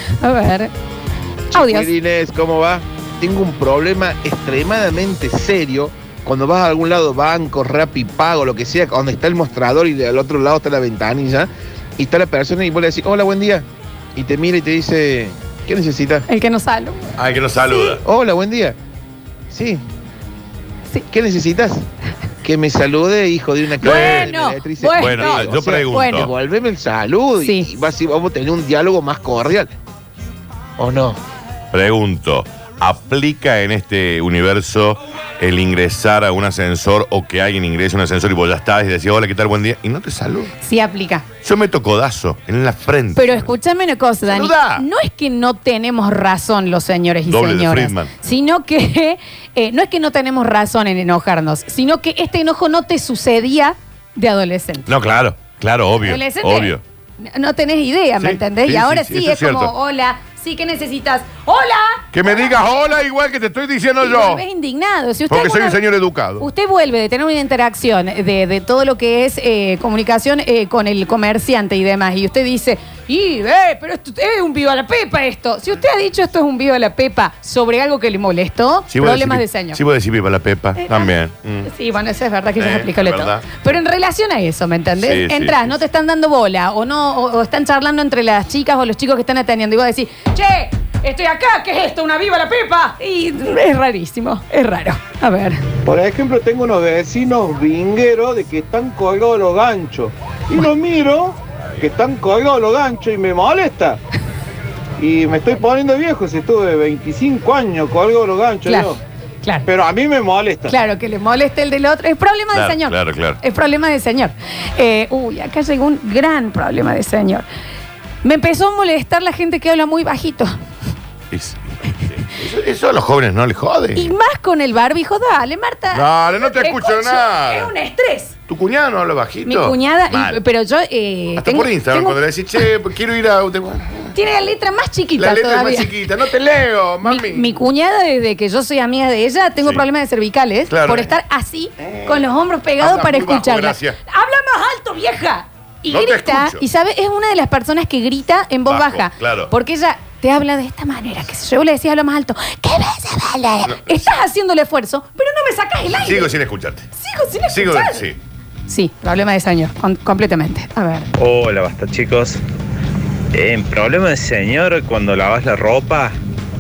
A ver. Audios. Inés, ¿cómo va? Tengo un problema extremadamente serio. Cuando vas a algún lado, banco, Rappi, pago, lo que sea, donde está el mostrador y del otro lado está la ventanilla, y está la persona y vos le decís, hola, buen día. Y te mira y te dice, ¿qué necesitas? El que nos salva. Ay, que nos saluda. Hola, buen día. Sí. Sí. ¿Qué necesitas? Que me salude, hijo de una Bueno, electriz. bueno. Bueno, yo o sea, pregunto. bueno. Devolveme el saludo y- Sí. y vas y vamos a tener un diálogo más cordial. ¿O no? Pregunto, ¿aplica en este universo el ingresar a un ascensor o que alguien ingrese a un ascensor y vos ya estás y decís, hola, ¿qué tal? Buen día. Y no te saluda. Sí aplica. Yo me codazo en la frente. Pero escúchame una cosa, Dani. Saludá. No es que no tenemos razón los señores y Doble de señoras, Friedman. sino que eh, no es que no tenemos razón en enojarnos, sino que este enojo no te sucedía de adolescente. No, claro, claro, obvio. Adolescente, Obvio. no- No tenés idea, ¿me Sí, entendés? sí, y ahora sí, sí, sí, eso es es cierto. como, hola, sí que necesitas, hola. Que me digas hola igual que te estoy diciendo Y yo. volvés indignado. Si usted Porque soy alguna un vez- señor educado. Usted vuelve de tener una interacción de, de todo lo que es eh, comunicación eh, con el comerciante y demás, y usted dice, y eh, pero esto es un viva la pepa esto. Si usted ha dicho esto es un viva la pepa sobre algo que le molestó, Sí, voy a problemas de decir- señor. Sí, voy a decir viva la Pepa Eh, también. ah, Mm. Sí, bueno, eso es verdad que yo Eh, ya explico es todo. verdad. Pero en relación a eso, ¿me entendés? Sí, sí, Entrás, sí, no sí. te están dando bola, o no, o, o están charlando entre las chicas o los chicos que están atendiendo, y vos decís, che, estoy acá, ¿qué es esto? ¿Una viva la pepa? Y es rarísimo, es raro. A ver. Por ejemplo, tengo unos vecinos vingueros de que están colgados los ganchos. Y los miro, que están colgados los ganchos y me molesta. Y me estoy poniendo viejo, si estuve 25 años colgado los ganchos. Claro, yo. claro. Pero a mí me molesta. Claro, que le moleste el del otro. Es problema Claro, del señor. claro, claro. Es problema del señor. Eh, uy, acá llegó un gran problema del señor. Me empezó a molestar la gente que habla muy bajito. Y sí, sí. Eso, eso a los jóvenes no les jode. Y más con el barbijo. Dale, Marta. Dale, no te escucho nada. Es un estrés. ¿Tu cuñado no habla bajito? Mi cuñada, y- Mal. pero yo. eh, Hasta tengo- por Instagram, tengo- cuando le decís, che, pues, quiero ir a... La Tiene la letra más chiquita letra todavía. es más chiquita, no te leo, Mi, mami. mi cuñada, desde que yo soy amiga de ella, tengo Sí. problemas de cervicales Claro. Eh. por estar así, con los hombros pegados Habla para muy bajo, escucharla. gracias. Habla más alto, vieja. Y No te grita, escucho. y sabe, es una de las personas que grita en voz Bajo, baja. claro. Porque ella te habla de esta manera, que yo Vos le decía, habla más alto. ¿Qué ves, habla? No. Estás haciendo el esfuerzo, pero no me sacas el aire. Sigo sin escucharte. Sigo sin Sigo, escuchar. sí. Sí, problema de señor, con- completamente. A ver. Hola, basta chicos. En problema de señor, cuando lavas la ropa